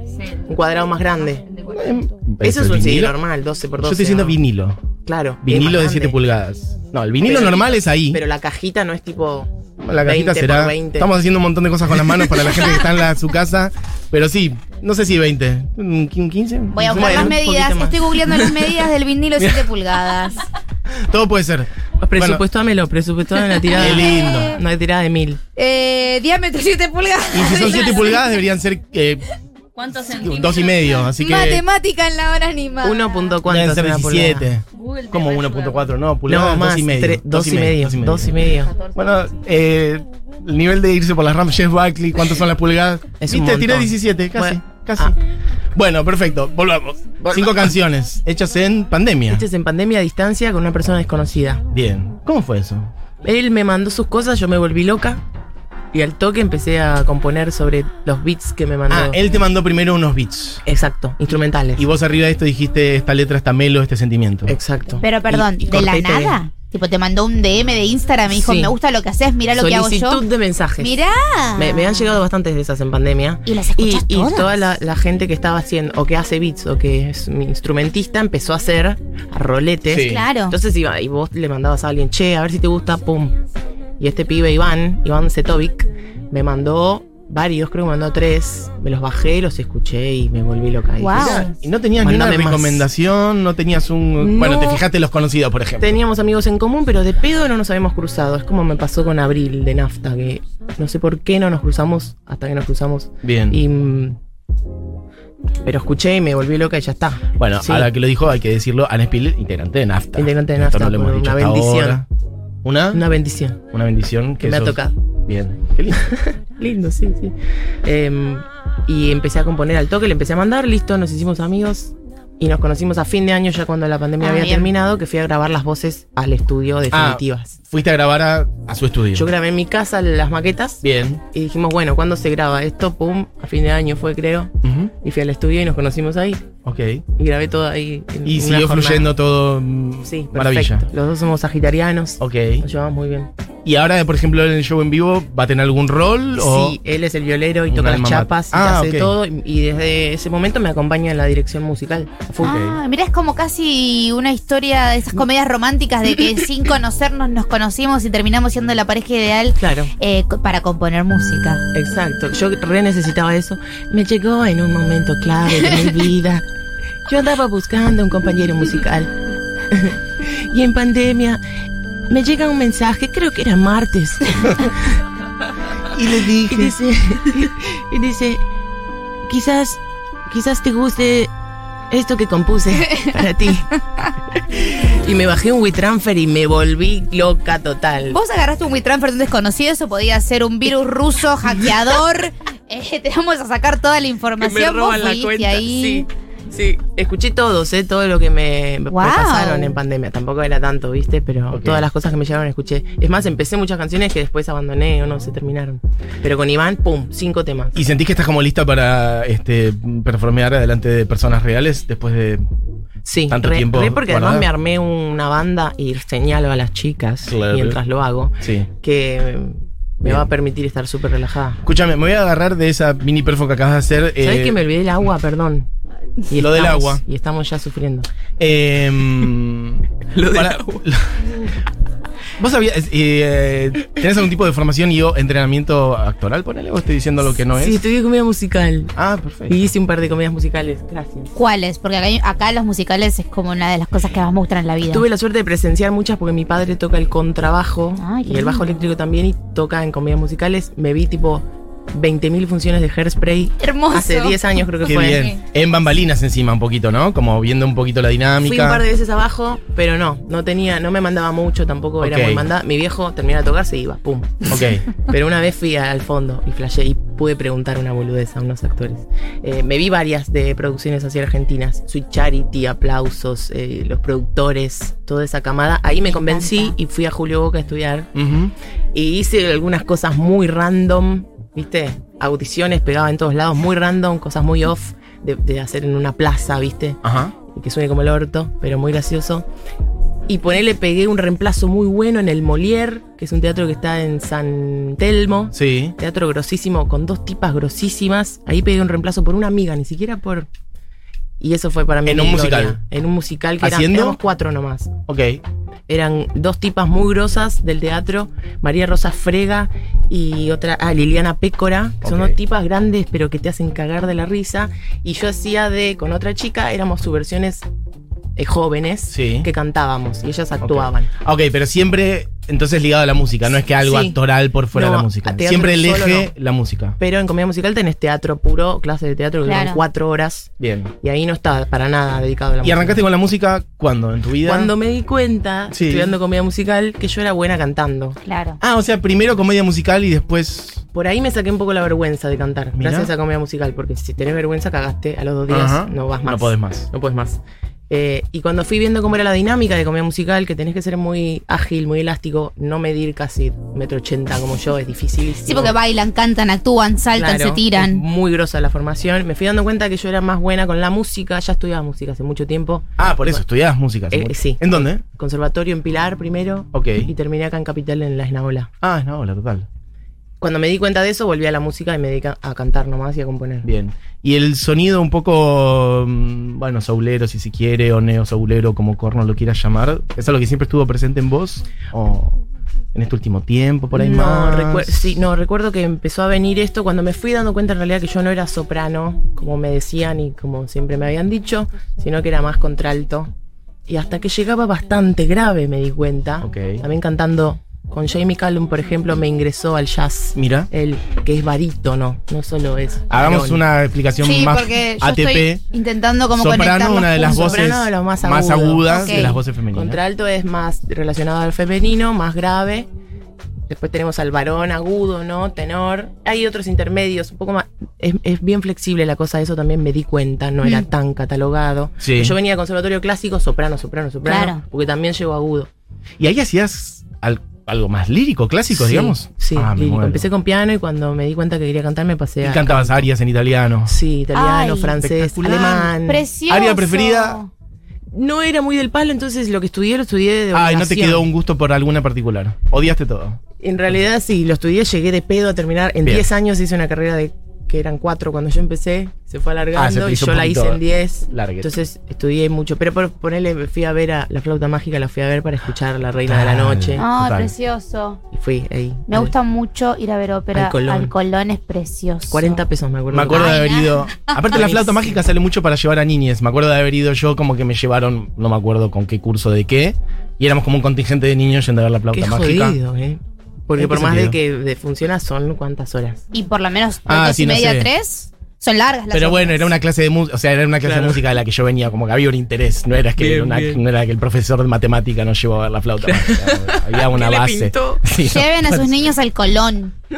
un cuadrado más grande. Eh, Eso es el un CD vinilo. normal, 12 por 12. Yo estoy diciendo ¿no? vinilo. Claro. es Vinilo más de 7 grande. pulgadas. No, el vinilo Pero- normal es ahí. Pero la cajita no es tipo. La cajita 20 por será. 20. Estamos haciendo un montón de cosas con las manos para la gente que está en la- su casa. Pero sí, no sé si 20. mm, quin- 15. Voy a buscar Bueno, las un poquito medidas. más. Estoy googleando las medidas del vinilo de 7 pulgadas. Todo puede ser. Presupuestámelo, presupuestámelo la tirada. Qué lindo. Una tirada de mil. Eh, diámetro 7 pulgadas. Bueno, y si son 7 pulgadas deberían ser eh, ¿Cuántos centímetros? dos y medio. Así que. Matemática en la hora animada. 1. punto Deben ser cuánto será 17. Google te Como va a 1.4, no, pulgadas, No, más. dos y medio. tre- Dos y medio. dos y medio. Dos y medio. Bueno, eh, el nivel de irse por las RAM Jeff Buckley, ¿cuántas son las pulgadas? Es Viste, un montón. tiré 17, casi, Bueno, casi. ah. Bueno, perfecto, volvamos. Cinco canciones hechas en pandemia. Este es en pandemia a distancia con una persona desconocida. Bien. ¿Cómo fue eso? Él me mandó sus cosas, yo me volví loca. Y al toque empecé a componer sobre los beats que me mandó. Ah, él te mandó primero unos beats. Exacto, instrumentales. Y vos arriba de esto dijiste, esta letra, esta melo, este sentimiento. Exacto. Pero perdón, Y- y ¿de la corté y pegué. nada? Tipo, te mandó un DM de Instagram y dijo, Sí. me gusta lo que haces, mirá lo que Solicitud hago yo. de mensajes. Mirá. Me, me han llegado bastantes de esas en pandemia. Ah. ¿Y las escuchás y todas? toda la, la gente que estaba haciendo, o que hace beats, o que es mi instrumentista, empezó a hacer a roletes. Sí. Claro. Entonces iba, y vos le mandabas a alguien, che, a ver si te gusta, pum. Y este pibe Iván, Iván Setovic, me mandó varios, creo que me mandó tres. Me los bajé, los escuché y me volví loca. Y Guau. dije, Mirá, Ah, Y no tenías ni una Mandame más. recomendación, no tenías un... No. Bueno, te fijaste en los conocidos, por ejemplo. Teníamos amigos en común, pero de pedo no nos habíamos cruzado. Es como me pasó con Abril de Nafta, que no sé por qué no nos cruzamos hasta que nos cruzamos. Bien. Y, mm, pero escuché y me volví loca y ya está. Bueno, Sí. ahora que lo dijo, hay que decirlo, Anne Spill, integrante de NAFTA. Integrante de Esto NAFTA, no lo hemos una dicho hasta bendición. ahora. ¿Una? Una bendición. Una bendición que Que me ha sos- tocado. Bien. Qué lindo. Lindo, sí, sí. Em, y empecé a componer al toque, le empecé a mandar, listo, nos hicimos amigos. Y nos conocimos a fin de año, ya cuando la pandemia Ah, había bien. terminado, que fui a grabar las voces al estudio Ah, definitivas. fuiste a grabar a, a su estudio. Yo grabé en mi casa las maquetas Bien. y dijimos, bueno, ¿cuándo se graba esto? Pum, a fin de año fue, creo. Ujú. Y fui al estudio y nos conocimos ahí. Ok. Y grabé todo ahí. en Y una siguió jornada. fluyendo todo. mm, Sí, maravilla. maravilla. Los dos somos sagitarianos. Ok. Nos llevamos muy bien. Y ahora, por ejemplo, en el show en vivo, ¿va a tener algún rol? O... Sí, él es el violero y Un toca las alma chapas y mater. Ah, hace ok. todo. Y y desde ese momento me acompaña en la dirección musical. a full. Ah, mirá, es como casi una historia de esas comedias románticas de que sin conocernos nos conocimos y terminamos siendo la pareja ideal Claro, eh, co- para componer música. exacto. Yo re necesitaba eso. Me llegó en un momento clave de mi vida. Yo andaba buscando un compañero musical. y en pandemia me llega un mensaje, creo que era martes. Y le Y dije. dice, y dice, quizás, quizás te guste esto que compuse para ti. Y me bajé un WeTransfer y me volví loca total. Vos agarraste un WeTransfer de un desconocido, eso podía ser un virus ruso, hackeador. Eh, te vamos a sacar toda la Que información. me roban Vos la fuiste cuenta. ahí. Sí, sí. Escuché todos, ¿eh? Todo lo que me, me Wow. pasaron en pandemia. Tampoco era tanto, ¿viste? Pero Ok. todas las cosas que me llegaron escuché. Es más, empecé muchas canciones que después abandoné o no se terminaron. Pero con Iván, pum, cinco temas. ¿Y sentís que estás como lista para este performear delante de personas reales después de. Sí, tanto re- tiempo re porque guardada. además me armé una banda y señalo a las chicas Claro. mientras lo hago, Sí. que me Bien. va a permitir estar súper relajada. Escúchame, me voy a agarrar de esa mini perfo que acabas de hacer. ¿Sabes eh, que me olvidé el agua? Perdón. Y Lo del estamos- agua. Y estamos ya sufriendo. Em, Lo del para- agua. ¿Vos sabías, eh, eh, tenés algún tipo de formación y o entrenamiento actoral, ponele? ¿O estoy diciendo lo que no es? Sí, estudié comedia musical. Ah, perfecto. Y hice un par de comedias musicales. Gracias. ¿Cuáles? Porque acá, hay- acá los musicales es como una de las cosas que más me gustan en la vida. Tuve la suerte de presenciar muchas porque mi padre toca el contrabajo Ay, qué y el bajo lindo. eléctrico también y toca en comedias musicales. Me vi tipo 20.000 funciones de Hairspray Hermoso. hace 10 años creo que Qué fue. bien. En bambalinas encima un poquito, ¿no? Como viendo un poquito la dinámica. Fui un par de veces abajo, pero no, no tenía, no me mandaba mucho, tampoco Ok. era muy mandada. Mi viejo terminaba de tocar, se iba, pum. Ok. Pero una vez fui al fondo y flashé y pude preguntar una boludez a unos actores. Eh, me vi varias de producciones hacia argentinas. Sweet Charity, Aplausos, eh, Los Productores, toda esa camada. Ahí me convencí encanta. y fui a Julio Boca a estudiar. Ujú. Y hice algunas cosas muy random, ¿viste? Audiciones pegaba en todos lados, muy random, cosas muy off de, de hacer en una plaza, ¿viste? Ajá. Y que suene como el orto, pero muy gracioso. Y ponerle pegué un reemplazo muy bueno en el Molière, que es un teatro que está en San Telmo. Sí. Teatro grosísimo, con dos tipas grosísimas. Ahí pedí un reemplazo por una amiga, ni siquiera por. Y eso fue para mí. En mi un gloria. musical. En un musical que eran, ¿Haciendo? éramos cuatro nomás. Ok. Eran dos tipas muy grosas del teatro, María Rosa Frega y otra, ah, Liliana Pécora, que son Ok. dos tipas grandes pero que te hacen cagar de la risa. Y yo hacía de, con otra chica, éramos subversiones eh, jóvenes Sí. que cantábamos y ellas actuaban. Ah, Ok, pero siempre entonces ligado a la música, no es que algo Sí. actoral por fuera de No, la música. a teatro Siempre el solo eje, la música. Pero en comedia musical tenés teatro puro, clase de teatro que Claro. duran cuatro horas. Bien. Y ahí no estaba para nada dedicado a la ¿Y música. arrancaste con la música cuándo? ¿En tu vida? Cuando me di cuenta, Sí. estudiando comedia musical, que yo era buena cantando. Claro. Ah, o sea, primero comedia musical y después. Por ahí me saqué un poco la vergüenza de cantar, Mirá. gracias a comedia musical, porque si tenés vergüenza cagaste a los dos días, Ajá. no vas más. No podés más. No podés más. Eh, y cuando fui viendo cómo era la dinámica de comedia musical, que tenés que ser muy ágil, muy elástico, no medir casi metro ochenta como yo, es difícil. Sí, porque bailan, cantan, actúan, saltan, Claro, se tiran. es Muy grosa la formación. Me fui dando cuenta que yo era más buena con la música, ya estudiaba música hace mucho tiempo. Ah, por eso estudiabas música. hace Eh, mucho. sí. ¿En dónde? Conservatorio en Pilar primero Ok. y terminé acá en Capital en la Esnaola. Ah, no, la total. Cuando me di cuenta de eso, volví a la música y me dediqué a cantar nomás y a componer. Bien. Y el sonido un poco, mm, bueno, saulero si se quiere, o neo-saulero, como corno lo quieras llamar, ¿es algo que siempre estuvo presente en vos? ¿O en este último tiempo, por ahí no, más? recuer- sí, no, recuerdo que empezó a venir esto cuando me fui dando cuenta en realidad que yo no era soprano, como me decían y como siempre me habían dicho, sino que era más contralto. Y hasta que llegaba bastante grave me di cuenta. Ok. También cantando con Jamie Callum, por ejemplo, me ingresó al jazz. Mira, Él, que es barítono, no solo es. hagamos varón. una explicación Sí, más porque yo ATP. estoy intentando como conectar soprano, los una de las puntos. voces Soprano de lo más más, agudo. agudas Ok. de las voces femeninas. Contralto es más relacionado al femenino, más grave. Después tenemos al varón agudo, ¿no? Tenor. Hay otros intermedios, un poco más. Es, es bien flexible la cosa, eso también me di cuenta, no era Mm. tan catalogado. Sí. Yo venía al conservatorio clásico, soprano, soprano, soprano, Claro. porque también llego agudo. Y ahí hacías al- algo más lírico, clásico, Sí, digamos. Sí, Ah, me lírico. muero. Empecé con piano y cuando me di cuenta que quería cantar me pasé Y a. cantabas arias en italiano. Sí, italiano, Ay, francés, espectacular. alemán. Precioso. Área preferida. No era muy del palo, entonces lo que estudié lo estudié de Ay, no te obligación. quedó un gusto por alguna en particular. Odiaste todo. En realidad sí, lo estudié, llegué de pedo a terminar. En Bien. 10 años hice una carrera de que eran 4 cuando yo empecé, se fue Ah, se alargando te y hizo yo un la poquito hice en 10. larguete. Entonces estudié mucho, pero por ponerle me fui a ver a la flauta mágica, la fui a ver para escuchar La Reina de la Total. Noche Ay, Total. precioso. y fui ahí. Me Al- gusta mucho ir a ver ópera. Al Colón. Al Colón es precioso. 40 pesos, me acuerdo. Me acuerdo Ay, de haber nada. ido. Aparte, la flauta Buenísimo. mágica sale mucho para llevar a niñes. Me acuerdo de haber ido yo, como que me llevaron, no me acuerdo con qué curso de qué. Y éramos como un contingente de niños yendo a ver la flauta Qué mágica. jodido, eh. Porque ¿En qué por más de sentido? que de funciona son cuántas horas. Y por lo menos Ah, dos sí, y no media, sé. tres. Son largas las Pero bueno, obras. era una clase de música, o sea, era una clase de Claro. música de la que yo venía, como que había un interés, no era que Bien, una- bien. no era que el profesor de matemática nos llevó a ver la flauta mágica. Había una ¿Qué le base. pintó? Sí, ¿no? Lleven a sus niños al Colón.